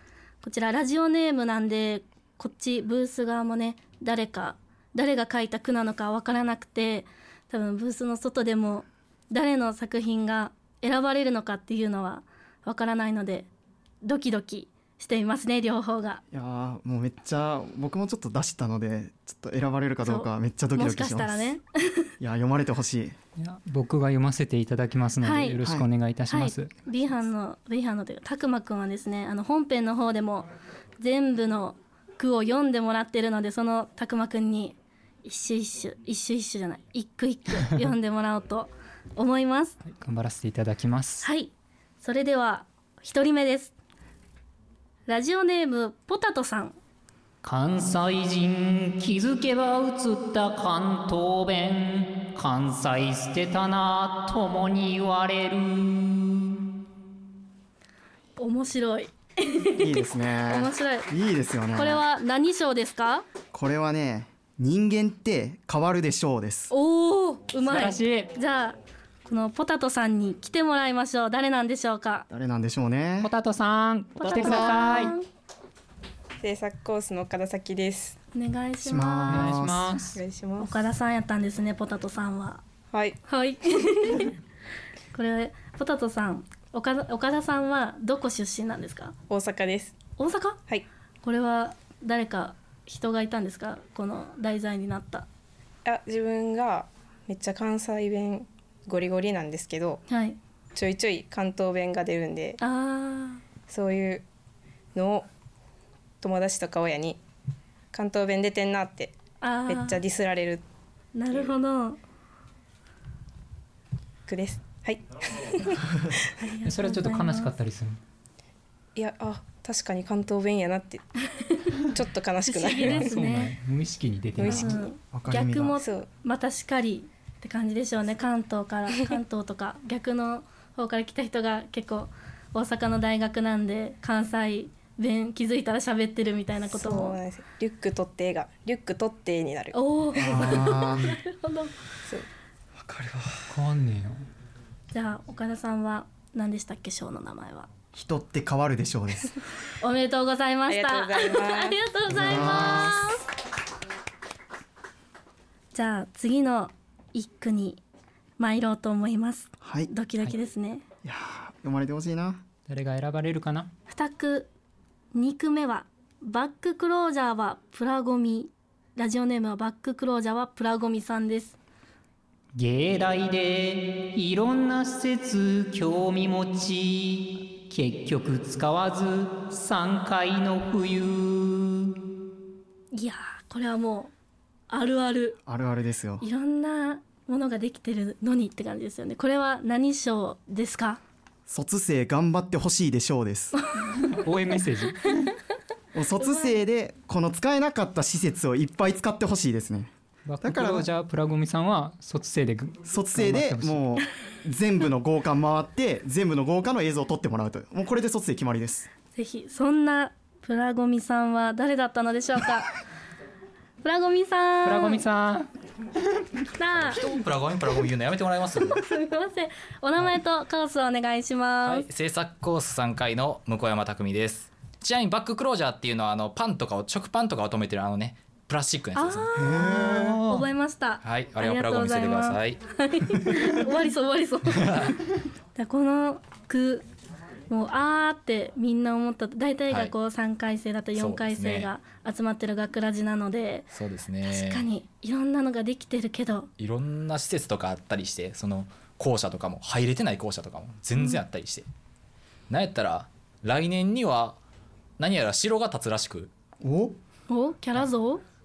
こちらラジオネームなんでこっちブース側もね誰か誰が書いた句なのかわからなくて多分ブースの外でも誰の作品が選ばれるのかっていうのはわからないのでドキドキしていますね両方が。イ。いやーもうめっちゃ僕もちょっと出したのでちょっと選ばれるかどうかめっちゃドキもドしキかしします。たらね。いや読まれてほしい。いや僕が読ませていただきますので、はいよろしくお願いいたします。はい、B 班の B 班のというかたくまくんはですねあの本編の方でも全部の句を読んでもらってるのでそのたくまくんに一首一首一首一首じゃない一句一句読んでもらおうと思いますはい頑張らせていただきます。はいそれでは一人目ですラジオネームポタトさん関西人気づけば映った関東弁関西捨てたなともに言われる面白いいいですね。 面白いい。いいですよね。これは何賞ですかこれはね人間って変わるでしょうです。おおうまい素晴らしじゃあこのポタトさんに来てもらいましょう誰なんでしょうか誰なんでしょうねポ。タトさん来てくださいお制作コースの岡田咲です。お願いししまます願いしますお願いします。岡田さんやったんですねポタトさんははい。はい これポタトさん岡田岡田さんはどこ出身なんですか大阪です。大阪はい。これは誰か人がいたんですかこの題材になったあ、自分がめっちゃ関西弁ゴリゴリなんですけど、はいちょいちょい関東弁が出るんで、あーそういうのを友達とか親に関東弁出てんなってあめっちゃーディスられるなるほど句です。はい。それはちょっと悲しかったりするいや、あ、確かに関東弁やな って、ちょっと悲しくな不思議る。であすそうなんやね無意識に出て無る意識うんわかりみが逆もそう。またしかりって感じでしょうね関東から 関東とか逆の方から来た人が結構大阪の大学なんで関西弁気づいたら喋ってるみたいなことそうなもんですよリュック取ってがリュック取ってになる おおなるあーほどそう変わんねえよ。じゃあ岡田さんは何でしたっけ賞の名前は人って変わるでしょうです。おめでとうございましたありがとうございますありがとうございますじゃあ次の一句に参ろうと思いますはい。いドキドキですね、やー読まれてほしいな。誰が選ばれるかな。二句二句目はバッククロージャーはプラゴミラジオネームはバッククロージャーはプラゴミさんです芸大でいろんな施設興味持ち結局使わず3回の冬いやーこれはもうあるあるあるあるですよいろんなものができてるのにって感じですよねこれは何賞ですか卒生頑張ってほしいでしょうです応援メッ セージもう卒生でこの使えなかった施設をいっぱい使ってほしいですねだからじゃあプラゴミさんは卒生でぐ卒生でもう全部の合間回って全部の合間の映像を撮ってもらうともうこれで卒生決まりですぜひそんなプラゴミさんは誰だったのでしょう かプラゴミさんプラゴミさんさあす人をプラゴミプラゴミ言うのやめてもらえます はみませんお名前とカオスをお願いします、い制作コース3回の向山拓実ですちなみにバッククロージャーっていうのはあのパンとかを食パンとかを止めてるあのねプラスチックのやつですね覚えましたはいあれをプラゴミしててください 終わりそう終わり そうでこの句もうあーってみんな思った大体がこう3回生だったりそう4で回す生ねが集まってる学ラジなので,、そうですね確かにいろんなのができてるけどいろんな施設とかあったりしてその校舎とかも入れてない校舎とかも全然あったりして、なんやったら来年には何やら城が建つらしく おおキャラ像